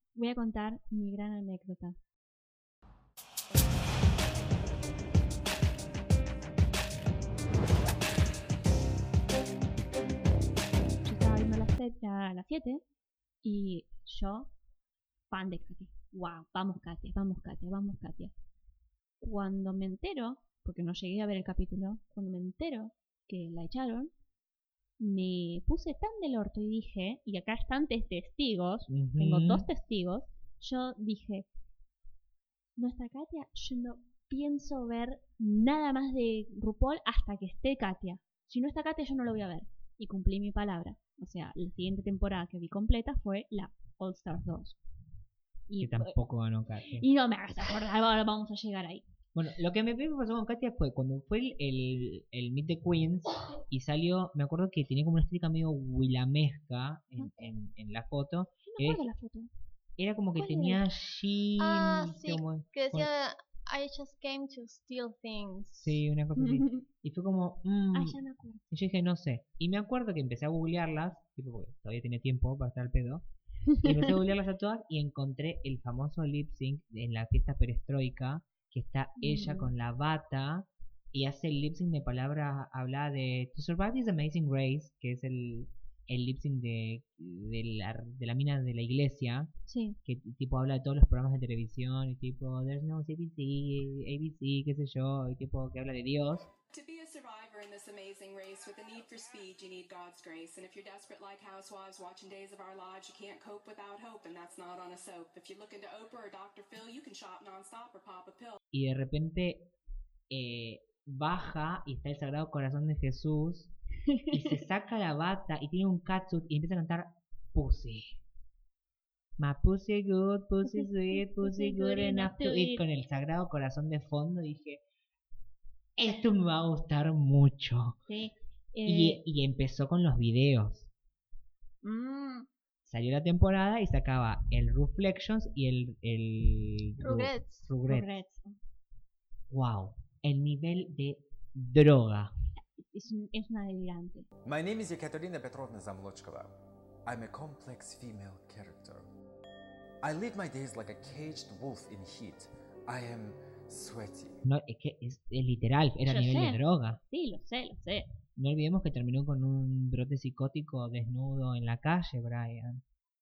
Voy a contar mi gran anécdota. Yo estaba viendo la set- la- las 7 y yo, fan de Katia. Wow, vamos Katia, vamos Katia, vamos Katia. Cuando me entero, porque no llegué a ver el capítulo, cuando me entero que la echaron, me puse tan del orto y dije, y acá están tes- testigos, tengo dos testigos, yo dije, nuestra Katia, yo no pienso ver nada más de RuPaul hasta que esté Katia. Si no está Katia, yo no lo voy a ver. Y cumplí mi palabra. O sea, la siguiente temporada que vi completa fue la All Stars 2. Y, que tampoco ganó Katia. y no me hagas acordar, ahora vamos a llegar ahí. Bueno, lo que me me pasó con Katia fue cuando fue el, el, el Meet the Queens y salió, me acuerdo que tenía como una estética medio wilamesca en, en, en la foto. No me Eh, acuerdo la foto. Era como que ¿Cuál tenía jeans, Ah, sí, como- Que decía, I just came to steal things. sí, una cosa así. Y fue como, mm, ah, ya me acuerdo. y yo dije, no sé. Y me acuerdo que empecé a googlearlas, tipo, porque todavía tenía tiempo para estar al pedo. Y empecé a googlearlas a todas y encontré el famoso lip sync en la fiesta perestroika, que está ella Mm. con la bata y hace el lip sync de palabras, habla de To Survive This Amazing Race, que es el, el lip sync de, de, la, de la mina de la iglesia, Sí. que tipo habla de todos los programas de televisión y tipo There's no ABC, ABC, qué sé yo, y tipo que habla de Dios. To be a survivor in this amazing race with a need for speed, you need God's grace. And if you're desperate like housewives watching Days of Our Lives, you can't cope without hope, and that's not on a soap. If you look into Oprah or Dr. Phil, you can shop nonstop or pop a pill. y de repente eh, baja y está el Sagrado Corazón de Jesús y se saca la bata y tiene un catsuit y empieza a cantar Pussy. My pussy good, pussy sweet, pussy good enough to eat con el Sagrado Corazón de fondo dije esto me va a gustar mucho sí. y, Eh, y empezó con los videos mm, salió la temporada y sacaba el Reflections y el, el Ru- Regrets. Rugrats. regrets. wow el nivel de droga Es, un- es una delirante. My name is Yekaterina Petrovna Zamlochkova. I'm a complex female character. I live my days like a caged wolf in heat. I am sweaty. No, es que es, es literal, era Yo nivel sé. de droga. Sí, lo sé, lo sé. No olvidemos que terminó con un brote psicótico desnudo en la calle, Brian.